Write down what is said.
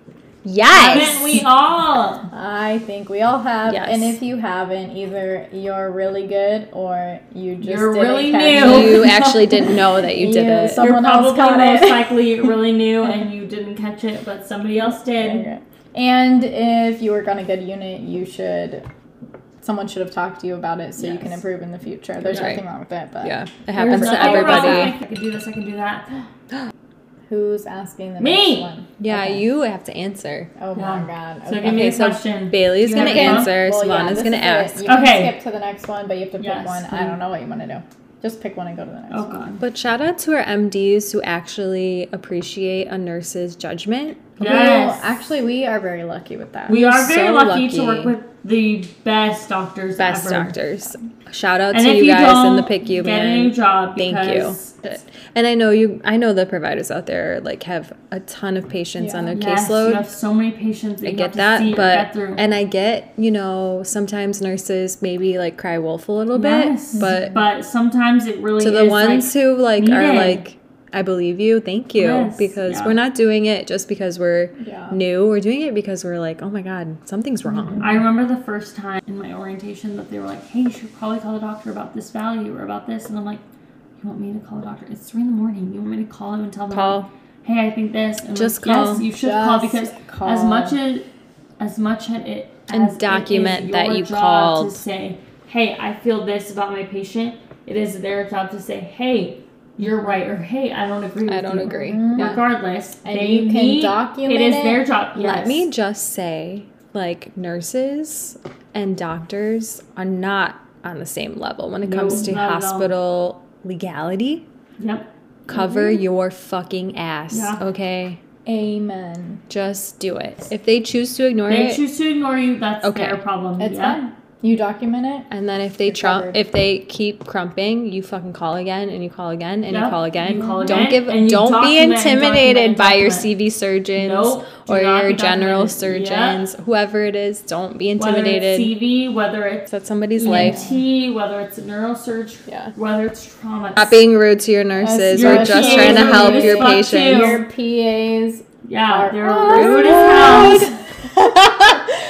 Yes. Haven't we all? I think we all have, Yes. and if you haven't, either you're really good or you just You're didn't really catch new. it. You actually didn't know that you did You it. saw- Someone You're else probably caught most it. likely really new, and you didn't catch it, but somebody else did. And if you work on a good unit, you should. Someone should have talked to you about it so you can Yes. improve in the future. There's Right. nothing wrong with it, but Yeah, it happens There's to nothing wrong. everybody. I can do this. I can do that. who's asking the Me! next one? Yeah, Okay. you have to answer. Oh my Yeah. god. So Okay. give me a Okay, so question. Bailey's You gonna have to answer. answer. Well, yeah, Savannah's this gonna is it. ask. You can Okay. skip to the next one, but you have to pick Yes. one. I don't know what you want to do. Just pick one and go to the next Oh one. god. But shout out to our MDs who actually appreciate a nurse's judgment. Yes. Well, actually, we are very lucky with that. we are so very lucky, to lucky. work with the best doctors. Best ever. doctors. Shout out And to if you you guys in the don't PICU, get a new man. job. Thank you. because And I know you. I know the providers out there like have a ton of patients on Yeah. their yes, caseload. You have so many patients. That I you have get to that, see and but get through. and I get you know sometimes nurses maybe like cry wolf a little Yes, bit, but sometimes it really to the is ones like, who like are needed. like i believe you thank you Yes, because yeah. we're not doing it just because we're Yeah. new we're doing it because we're like oh my god something's wrong I remember the first time in my orientation that they were like, "Hey, you should probably call the doctor about this value or about this," and I'm like, "You want me to call the doctor? It's three in the morning. You want me to call him and tell them Call. like, Hey, I think this. And Just like, call. Yes, you should call Just because call. as much as as much as it And as it is document that your you job called. to say, "Hey, I feel this about my patient." It is their job to say, "Hey, you're right," or "Hey, I don't agree." With i don't you." agree Yeah. Regardless, And they you can need, document It is it. their job. Yes. let me just say like nurses and doctors are not on the same level when it No, comes to not at all. hospital legality Yep. cover your fucking ass Mm-hmm. Yeah. okay Amen. just do it if they choose to ignore They it choose to ignore you. That's Okay. their problem. It's yeah. fun. You document it. And then if they You're trump, covered. if they keep crumping, you fucking call again and you call again and you Yep, call you again. call don't again, give, and you don't be document and document intimidated and by your document. CV surgeons Nope, do or not your be general documented. surgeons, whoever it is. Don't be Whether it's E intimidated. CV, whether it's That's somebody's life. EMT, whether it's neurosurgery, Yeah. whether it's trauma. Not being rude to your nurses your or just PAs trying to are help rude your as fuck patients. Your PAs. yeah, are they're awesome. rude as hell.